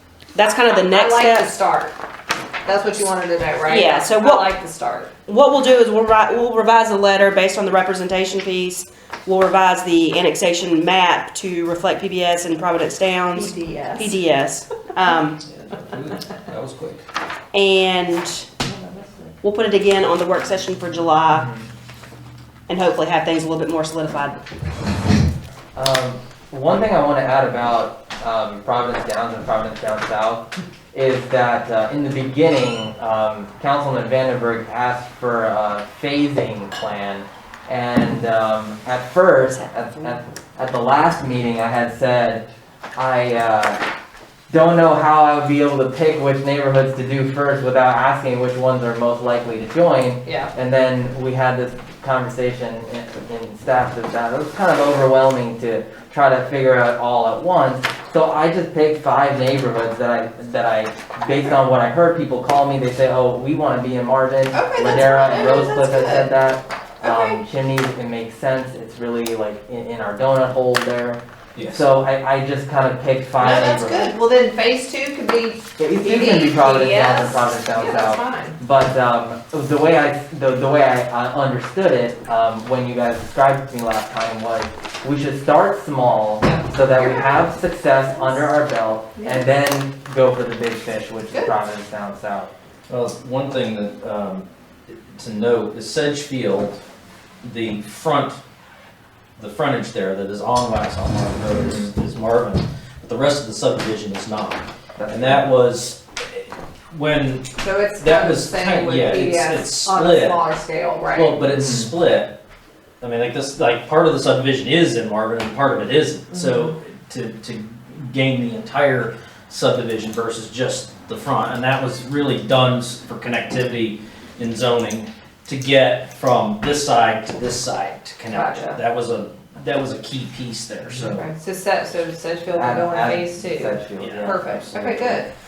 that's kind of the next I like the step. start. That's what you wanted to know, right? Yeah, so I what- like the start. What we'll do is we'll write, we'll revise the letter based on the representation piece. We'll revise the annexation map to reflect PBS and Providence Downs. PDS. PDS. Um, That was quick. and we'll put it again on the work session for July and hopefully have things a little bit more solidified. Um, one thing I want to add about um, Providence Downs and Providence Down South is that uh, in the beginning, um, Councilman Vandenberg asked for a phasing plan. And um, at first, at, at, at the last meeting, I had said, I uh, don't know how I would be able to pick which neighborhoods to do first without asking which ones are most likely to join. Yeah. And then we had this conversation in, in staff that that was kind of overwhelming to try to figure out all at once. So I just picked five neighborhoods that I, that I, based on what I heard people call me, they say, oh, we want to be in Marvin. that's Ladera and good, Rosecliff that's have said that. Okay. Um, Chimneys, it makes sense. It's really like in, in our donut hole there. Yes. So I, I just kind of picked No, five that's neighborhoods. good. Well, then phase two could be, It it can be Providence Down Yes. and Providence Down yeah, South. that's fine. But um, the way I the, the way I, I understood it um, when you guys described it to me last time was we should start small so that we have success under our belt and then go for the big fish, which Good. is Providence down south. Well, Uh, one thing that, um, to note is Sedgefield, the front, the frontage there that is on Waxaw Marvin Road is- is Marvin, but the rest of the subdivision is not. That's- And that was, when, So it's That kind of the was kind same of- with yeah, it's- it's PDS on a split. smaller scale, well, right? but it's Mhm. split. I mean, like this, like, part of the subdivision is in Marvin and part of it isn't. Mm-hmm. So to, to gain the entire subdivision versus just the front, and that was really done s- for connectivity in zoning to get from this side to this side to connect. Gotcha. Mm-hmm. That was a, that was a key piece there, so. Okay, So set, so Sedgefield will Add- go in add phase two. Sedgefield, Yeah. yeah. Perfect. Okay, good.